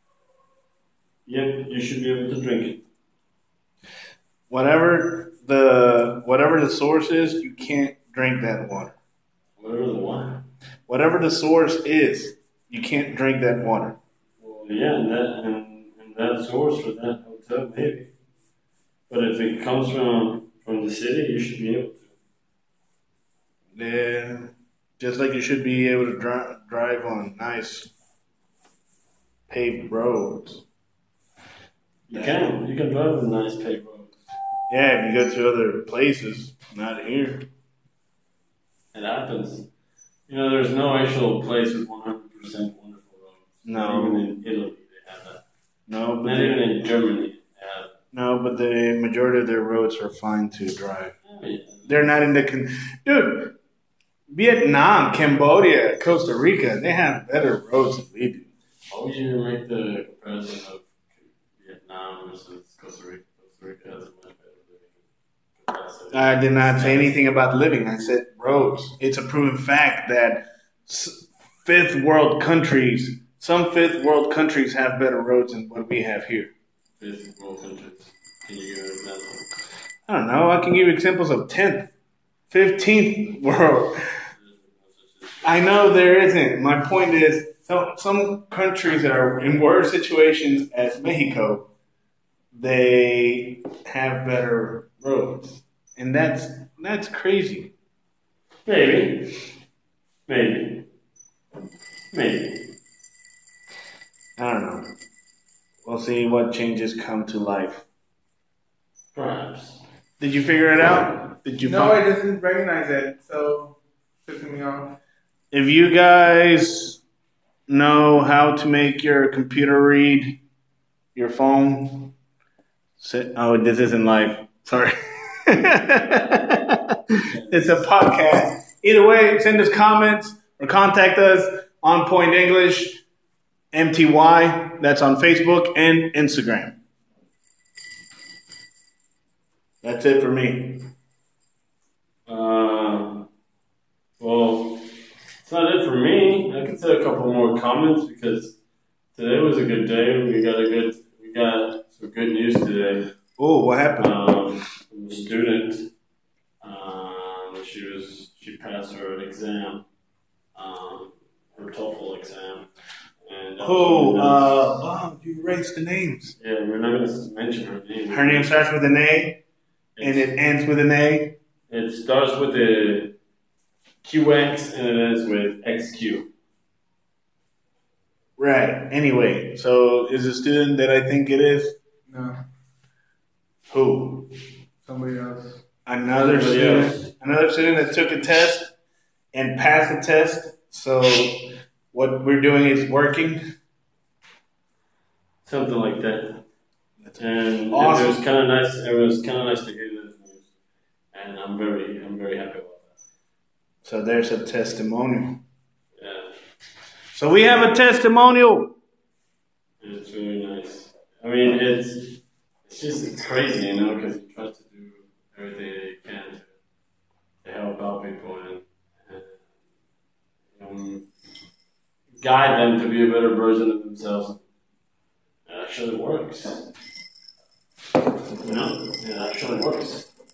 yep, you should be able to drink it. whatever the whatever the source is, you can't drink that water. Whatever the water. Whatever the source is, you can't drink that water. Well, yeah, and that and, and that source for that hotel maybe. But if it comes from from the city, you should be able to. Yeah, just like you should be able to dri- drive on nice paved roads. You can. You can drive a nice paved road. Yeah, if you go to other places, not here. It happens. You know, there's no actual place with 100% wonderful roads. No, Even in Italy, they have that. no, but Not they- even in Germany, they have no, but the majority of their roads are fine to drive. that. Yeah. They're not in the con- dude. Vietnam, Cambodia, Costa Rica, they have better roads than we do. How would you make the comparison of Vietnam versus Costa Rica? Costa Rica has a much better living capacity. I did not say anything about living. I said roads. It's a proven fact that s- fifth world countries, some fifth world countries have better roads than what we have here. Fifth world countries. Can you give an example? I don't know. I can give you examples of 10th, 15th world. I know there isn't. My point is, some some countries that are in worse situations as Mexico, they have better roads, and that's that's crazy. Maybe. Maybe. Maybe. I don't know. We'll see what changes come to life. Perhaps. Did you figure it out? Did you? No, find- I didn't recognize it, so pissing me off. if you guys know how to make your computer read your phone, sit. Oh, this isn't live. Sorry. it's a podcast. Either way, send us comments or contact us on Point English, MTY. That's on Facebook and Instagram. That's it for me. Uh, well, it's not it for me. I can say a couple more comments because today was a good day. We got a good, we got some good news today. Oh, what happened? Um, from a student, um, she was she passed her exam, um, her TOEFL exam. And Oh, uh, wow, you erased the names. yeah, we're not gonna mention her name. Her name starts with an A. It's- and it ends with an A. It starts with the QX and it ends with XQ. Right. Anyway, so is a student that I think it is No, who somebody else. another Somebody student, else. another student that took a test and passed the test. So what we're doing is working. Something like that. That's And awesome. it was kind of nice. It was kind of nice to hear that news, and I'm very, I'm very happy about that. So there's a testimonial. Yeah, So we have a testimonial. it's really nice. I mean, it's, it's just it's crazy, you know, because you try to do everything that you can to, to help out people and, and um, guide them to be a better version of themselves. It actually works. You know, it actually works,